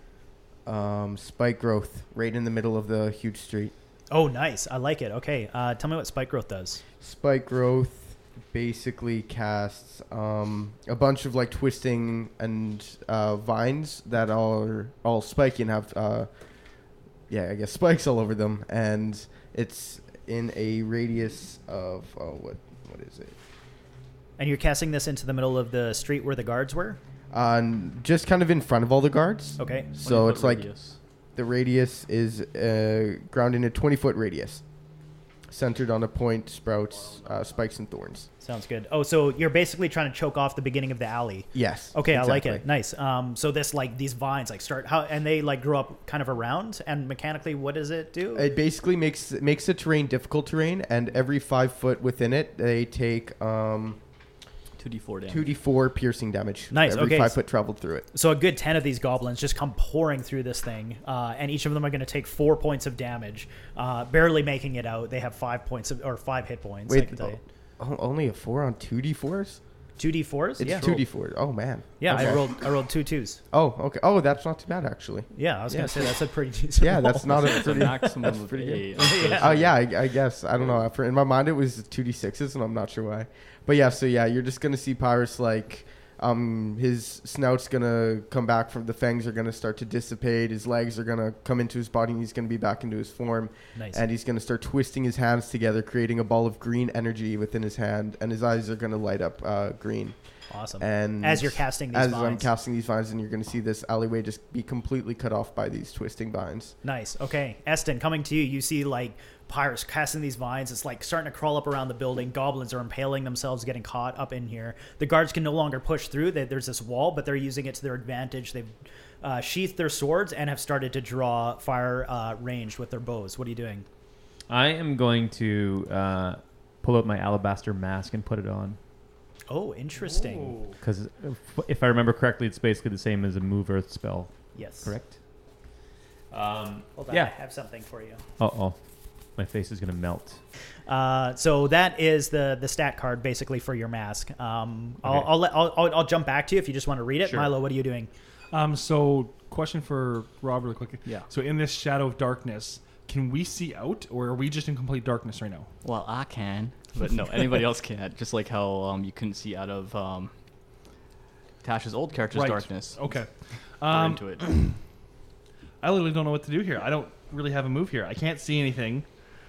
um, spike growth right in the middle of the huge street. Oh, nice. I like it. Okay, uh, tell me what spike growth does. Spike growth basically casts um, a bunch of like twisting and uh, vines that are all spiky and have, uh, yeah, I guess spikes all over them, and it's in a radius of oh, what what is it? And you're casting this into the middle of the street where the guards were. on Uh, just kind of in front of all the guards. Okay. So 20 it's foot like radius. the radius is uh, ground in a 20 foot radius, centered on a point, sprouts, uh, spikes, and thorns. Sounds good. Oh, so you're basically trying to choke off the beginning of the alley. Yes, Okay, I like it. exactly. Nice. Um, so this like these vines like start how and they like grow up kind of around and mechanically what does it do? It basically makes makes the terrain difficult terrain, and every five foot within it, they take um, 2d4 damage. 2d4 piercing damage. Nice, Every okay. five foot traveled through it. so a good ten of these goblins just come pouring through this thing, uh, and each of them are going to take four points of damage, uh, barely making it out. They have five points of, or five hit points. I Wait, can tell you. o- only a four on 2d4s? Two d fours. It's yeah. 2d4. Oh, man. Yeah, I Okay. rolled. I rolled two twos. Oh, okay. Oh, that's not too bad actually. Yeah, I was gonna Yeah. say that's a pretty decent. yeah, that's roll. not a pretty. maximum that's of pretty eight. good. Yeah. Oh yeah, I, I guess I don't know. For, in my mind, it was two d sixes, and I'm not sure why. But yeah, so yeah, you're just gonna see Pyrus like, um, his snout's gonna come back from the fangs are gonna start to dissipate. His legs are gonna come into his body, and he's gonna be back into his form. Nice. And he's gonna start twisting his hands together, creating a ball of green energy within his hand, and his eyes are gonna light up uh, green. Awesome. And As you're casting these as I'm vines. casting these vines, and you're going to see this alleyway just be completely cut off by these twisting vines. Nice. Okay. Eston, coming to you, you see like pirates casting these vines. It's like starting to crawl up around the building. Goblins are impaling themselves, getting caught up in here. The guards can no longer push through. They, there's this wall, but they're using it to their advantage. They've uh, sheathed their swords and have started to draw fire uh, ranged with their bows. What are you doing? I am going to uh, pull out my alabaster mask and put it on Oh, interesting. because uh, if I remember correctly, it's basically the same as a move earth spell. Yes. Correct. Um, Hold on. yeah. I have something for you. Uh oh, my face is gonna melt. Uh, so that is the the stat card basically for your mask. Um, I'll, Okay. I'll, let, I'll, I'll I'll jump back to you if you just want to read it. Sure. Milo, what are you doing? Um, so question for Rob really quick. Yeah. So in this shadow of darkness, can we see out or are we just in complete darkness right now? Well, I can, but no, anybody else can't. Just like how um, you couldn't see out of um, Tasha's old character's Right. darkness. Okay. We're Um, into it. I literally don't know what to do here. I don't really have a move here. I can't see anything.